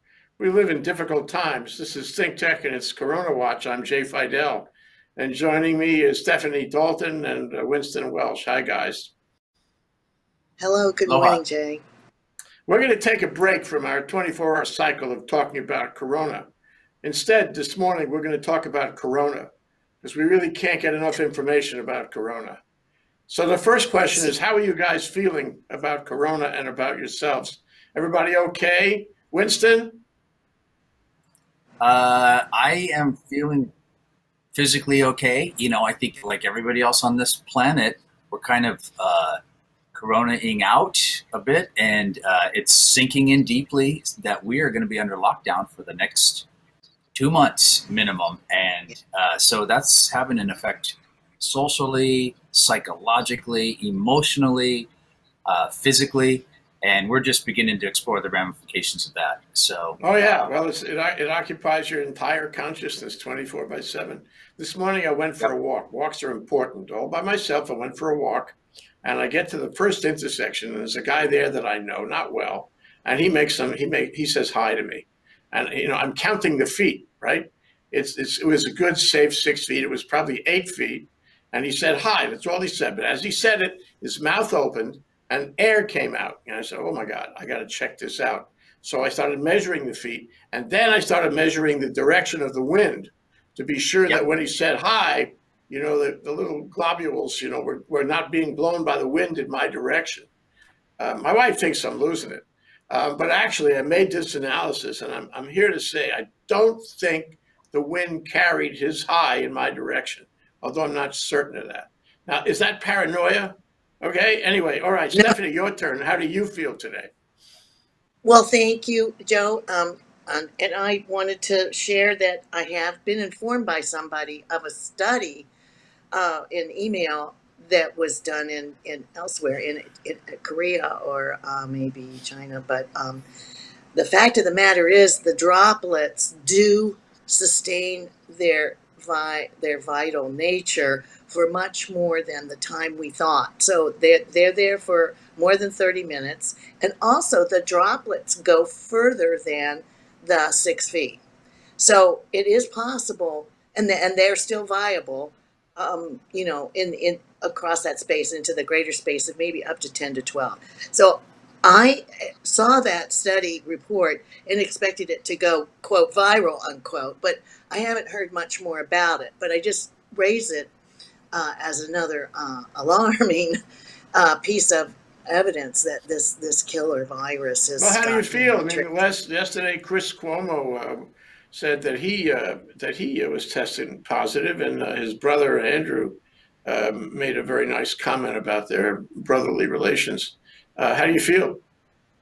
We live in difficult times. This is Think Tech and it's Corona Watch. I'm Jay Fidell. And joining me is Stephanie Dalton and uh, Winston Welch. Hi, guys. Hello, good Aloha. morning, Jay. We're going to take a break from our 24 hour cycle of talking about Corona. Instead, this morning, we're going to talk about Corona because we really can't get enough information about Corona. So, the first question is How are you guys feeling about Corona and about yourselves? Everybody okay? Winston? Uh, I am feeling physically okay. You know, I think like everybody else on this planet, we're kind of uh, coronaing out a bit, and uh, it's sinking in deeply that we are going to be under lockdown for the next two months minimum, and uh, so that's having an effect socially, psychologically, emotionally, uh, physically and we're just beginning to explore the ramifications of that. So, oh yeah, well, it it occupies your entire consciousness, twenty four by seven. This morning I went for yep. a walk. Walks are important. All by myself, I went for a walk, and I get to the first intersection, and there's a guy there that I know not well, and he makes some. He make he says hi to me, and you know I'm counting the feet, right? It's, it's it was a good safe six feet. It was probably eight feet, and he said hi. That's all he said. But as he said it, his mouth opened and air came out. And I said, oh my God, I got to check this out. So I started measuring the feet. And then I started measuring the direction of the wind to be sure yep. that when he said hi, you know, the, the little globules, you know, were, were not being blown by the wind in my direction. Uh, my wife thinks I'm losing it. Um, but actually, I made this analysis, and I'm, I'm here to say I don't think the wind carried his high in my direction, although I'm not certain of that. Now, is that paranoia? Okay. Anyway, all right, Stephanie, your turn. How do you feel today? Well, thank you, Joe. Um, um, and I wanted to share that I have been informed by somebody of a study uh, in email that was done in, in elsewhere in, in Korea or uh, maybe China. But um, the fact of the matter is, the droplets do sustain their vi- their vital nature for much more than the time we thought. So they're, they're there for more than 30 minutes. And also, the droplets go further than the six feet. So it is possible, and, the, and they're still viable, um, you know, in, in across that space into the greater space of maybe up to 10 to 12. So I saw that study report and expected it to go, quote, viral, unquote, but I haven't heard much more about it. But I just raise it uh, as another uh, alarming uh, piece of evidence that this this killer virus is. Well, how do you feel? I mean, last, yesterday, Chris Cuomo uh, said that he uh, that he was tested positive, and uh, his brother Andrew um, made a very nice comment about their brotherly relations. How do you feel?